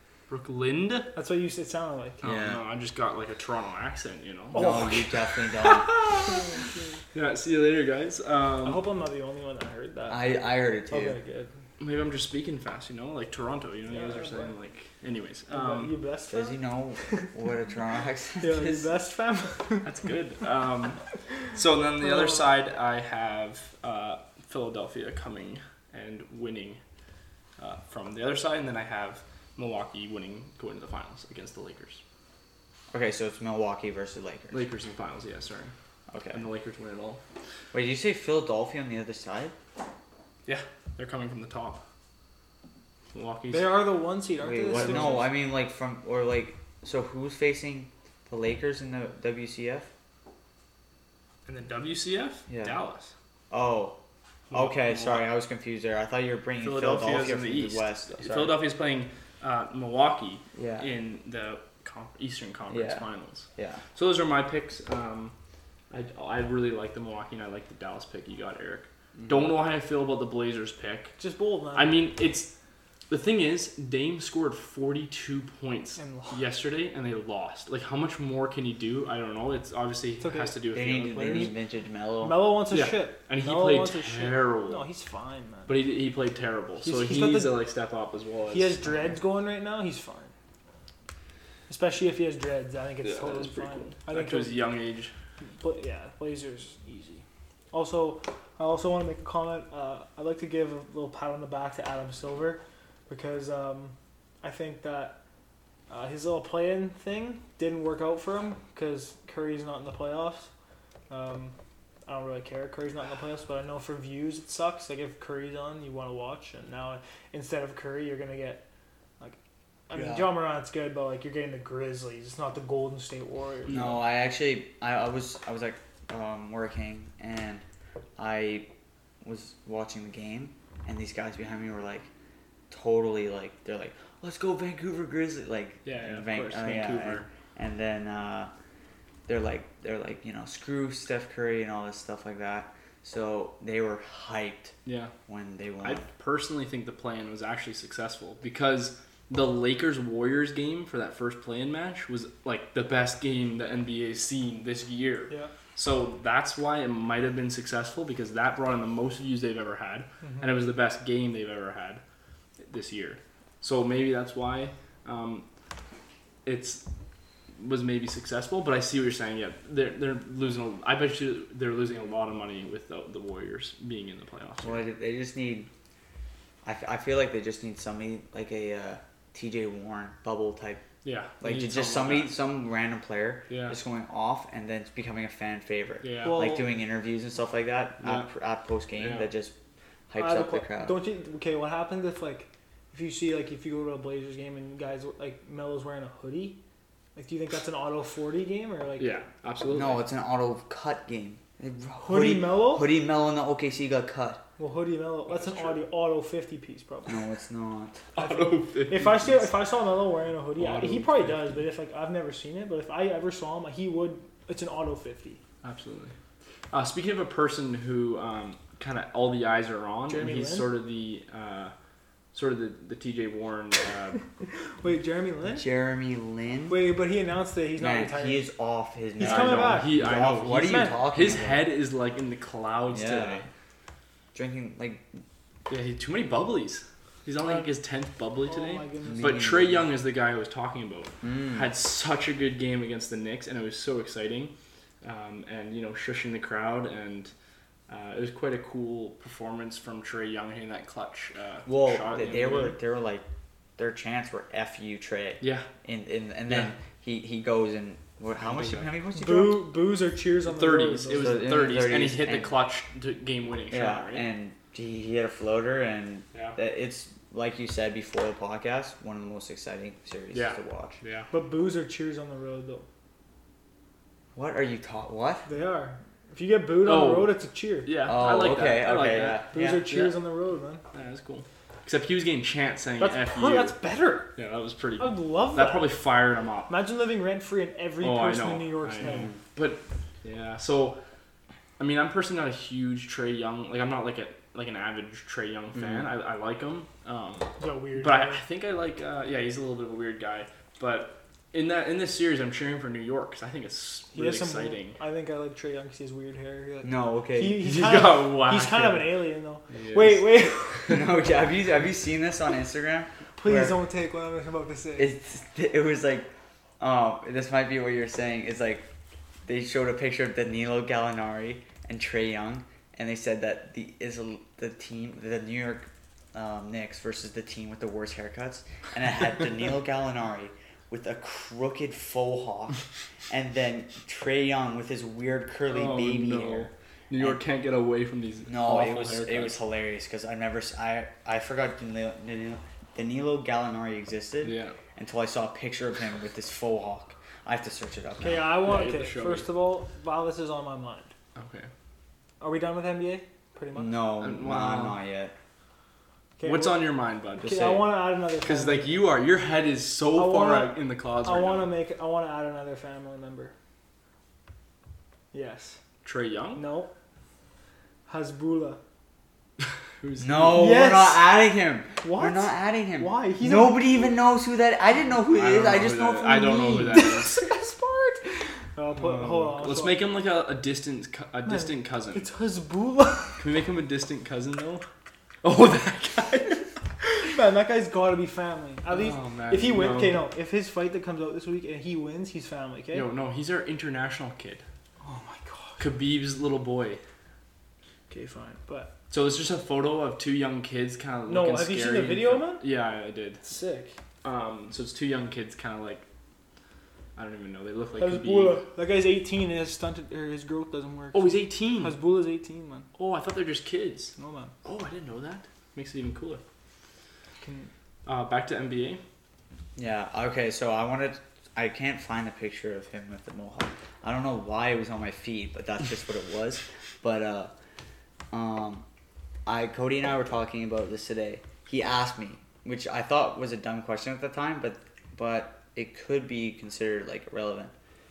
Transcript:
Brooklyn? That's what you said. Sounded like. Oh, Yeah. no, I just got like a Toronto accent, you know. Oh. No, you definitely don't. Yeah, see you later, guys. I Um, hope I'm not the only one that heard that. I, I heard it too. okay, good. maybe I'm just speaking fast, you know, like Toronto. You know, you guys are saying like. Anyways, you um, best Does he fam. know what a Toronto accent Yeah, you is? best fam. that's good. Um, so then the other side, I have uh, Philadelphia coming and winning uh, from the other side, and then I have Milwaukee winning going to the finals against the Lakers. Okay, so it's Milwaukee versus Lakers. Lakers in the finals, yeah, sorry, Okay. and the Lakers win it all. Wait, did you say Philadelphia on the other side? Yeah, they're coming from the top. Milwaukee's they are the one seed, aren't Wait, they? what? The No, I mean like from or like. So who's facing the Lakers in the WCF? in the WCF. Yeah. Dallas. Oh, okay. Milwaukee. Sorry, I was confused there. I thought you were bringing Philadelphia's Philadelphia, Hmm. in from the the, East. West. Sorry. Philadelphia's playing uh, Milwaukee Yeah. in the con- Eastern Conference Yeah. Finals. Yeah. So those are my picks. Um, I, I really like the Milwaukee and I like the Dallas pick you got, Eric. Mm-hmm. Don't know how I feel about the Blazers pick. Just bold, man. I Um, mean, it's the thing is Dame scored 42 points And lost. yesterday and they lost. Like, how much more can he do? I don't know. It's obviously It's okay. has to do with They the other need they players. need vintage Mellow. Melo wants a Yeah, shit. and he Melo played wants a shit. terrible. No, he's fine, man. But he, he played terrible, so He's- he's he got needs the- to like step up as well. he as- has dreads going right now. He's fine. Especially if he has dreads, I think it's Yeah, that totally is pretty fine. cool. I Back think to his young age. But yeah, Blazers easy. Also, I also want to make a comment. Uh, I'd like to give a little pat on the back to Adam Silver because um, I think that uh, his little play-in thing didn't work out for him because Curry's not in the playoffs. Um, I don't really care. Curry's not in the playoffs, but I know for views it sucks. Like if Curry's on, you want to watch, and now instead of Curry, you're gonna get like, I mean, Yeah. John Morant's good, but like you're getting the Grizzlies. It's not the Golden State Warriors. No, I actually I, I was I was like um, working and I was watching the game and these guys behind me were like totally like they're like let's go Vancouver Grizzly like Yeah, yeah, of Van- course, oh, yeah, Vancouver. and, and then uh, they're like they're like you know screw Steph Curry and all this stuff like that so they were hyped Yeah. when they won I personally think the plan was actually successful because the Lakers Warriors game for that first play-in match was like the best game the NBA's seen this year. Yeah. So that's why it might have been successful because that brought in the most views they've ever had, and it was the best game they've ever had this year. So maybe that's why um, it's was maybe successful. But I see what you're saying. Yeah, they're they're losing. A, I bet you they're losing a lot of money with the, the Warriors being in the playoffs. Well, they- they just need. I, f- I feel like they just need somebody like a uh, T.J. Warren bubble type, Yeah, they like ju- need just someone somebody, like some random player, Yeah. just going off and then becoming a fan favorite. that. Yeah. Well, like doing interviews and stuff like that Yeah. at, pr- at post game Yeah. that just I hypes have a up the que- crowd. Don't you? Okay, what happens if like if you see like if you go to a Blazers game and guys like Melo's wearing a hoodie? Like, do you think that's an auto forty game or like yeah, absolutely. No, it's an auto cut game. hoodie Melo? Hoodie Melo and the OKC got cut. Well, hoodie Melo. That's an audio, auto fifty piece probably. No, it's not. Auto fifty. If I see if I saw Melo wearing a hoodie, I, Auto he probably 50. does. But if like I've never seen it, but if I ever saw him, he would. It's an auto fifty. Absolutely. Uh, speaking of a person who um, kind of all the eyes are on, Jeremy and he's Lin? sort of the uh, sort of the, the TJ Warren. Uh, Wait, Jeremy Lin. Jeremy Lin. Wait, but he announced that he's not Man, retiring. he is off his. He's nut. coming I know, back. He, He's I off. know. What are he's- you man, talking His about? head is like in the clouds today. Drinking like Yeah, he too many bubblies. He's on like his tenth bubbly Uh, Oh today. my goodness. But Trey Mm. Young is the guy I was talking about. Had such a good game against the Knicks, and it was so exciting. Um, and you know, shushing the crowd, and uh, it was quite a cool performance from Trey Young hitting that clutch uh, well, shot. they, in they the were game. they were like their chants were "F you, Trey," yeah, and and, and Yeah. then he he goes and what, how much Big how many points he dropped? Boo, boos or cheers on the thirties. road. It was So in the the thirties, and he 30s, hit the and- clutch to game-winning Yeah, shot. Right? and he, he had a floater, and Yeah. that, it's like you said before the podcast, one of the most exciting series Yeah. to watch. yeah. But boos or cheers on the road though. What are you taught? What? They are. If you get booed on Oh. the road, it's a cheer. Yeah, oh, I like okay, that. I okay, like that. yeah. Boos yeah. are cheers on the road, man. Yeah, that's cool. Except he was getting chants saying That's, "F oh, you." that's better. Yeah, that was pretty. I would love that. That probably fired him up. Imagine living rent free in every Oh, I person know, in New York's I know. head. But yeah, so I mean, I'm personally not a huge Trey Young. Like, I'm not like a like an avid Trey Young fan. I, I like him, um, Is that weird? but I, I think I like. Uh, yeah, he's a little bit of a weird guy. But in that in this series, I'm cheering for New York because I think it's He really has some- exciting. I think I like Trey Young because he has weird hair. He, like- No, okay. he- he's, He kind got of, whacked, he's kind of yeah. an alien though. He is. Wait, wait, no, yeah, have you have you seen this on Instagram? please Where- don't take what I'm about to say. It's it was like, um, this might be what you're saying. It's like they showed a picture of Danilo Gallinari and Trey Young, and they said that the is a, the team the New York um, Knicks versus the team with the worst haircuts, and it had Danilo Gallinari with a crooked faux hawk, and then Trey Young with his weird curly Oh, baby no. hair. New York can't get away from these. No, awful it was it haircuts. was hilarious because I never s- I I forgot Danilo, Danilo, Danilo Gallinari existed Yeah. until I saw a picture of him with this faux hawk. I have to search it up. okay, now. I want. Yeah, you have okay, to show first of all, while this is on my mind, Okay. are we done with NBA? Pretty much. No, Uh, no, wow. not yet. Okay, What's well- on your mind, bud? Okay, Just I say. want to add another. Because family. like you are, your head is so I far wanna- out in the clouds I right want to now. make. I want to add another family member. Yes. Trey Young. No. Hasbula. Who's No, Yes. we're not adding him. We're What? not adding him. Why? He's a- Nobody even knows who that. I didn't know who it I don't is. know I who just that know. is. From I don't know who that is. Smart. Uh, put, hold on. Let's so- make him like a, a distant, co- a distant cousin. It's Hasbula. Can we make him a distant cousin though? Oh, that guy. man, that guy's got to be family. At least Oh, man, if he wins. no. Okay, no. If his fight that comes out this week and he wins, he's family. Okay. Yo, no, he's our international kid, Oh my god. Khabib's little boy. Okay, fine. But So it's just a photo of two young kids, kind of. No, looking have you seen scary the and video, fr- man? Yeah, I did. sick. Um, so it's two young kids, kind of like I don't even know. They look like could be- Hezbollah. That guy's 18 and his stunted or his growth doesn't work. Oh, he's 18. Hezbollah's 18, man. Oh, I thought they're just kids. No man. Oh, I didn't know that. Makes it even cooler. Can, Uh, back to NBA. Yeah. Okay. So I wanted. I can't find the picture of him with the mohawk. I don't know why it was on my feed, but that's just what it was. But uh, um, I Cody and I were talking about this today. He asked me, which I thought was a dumb question at the time, but but it could be considered like relevant.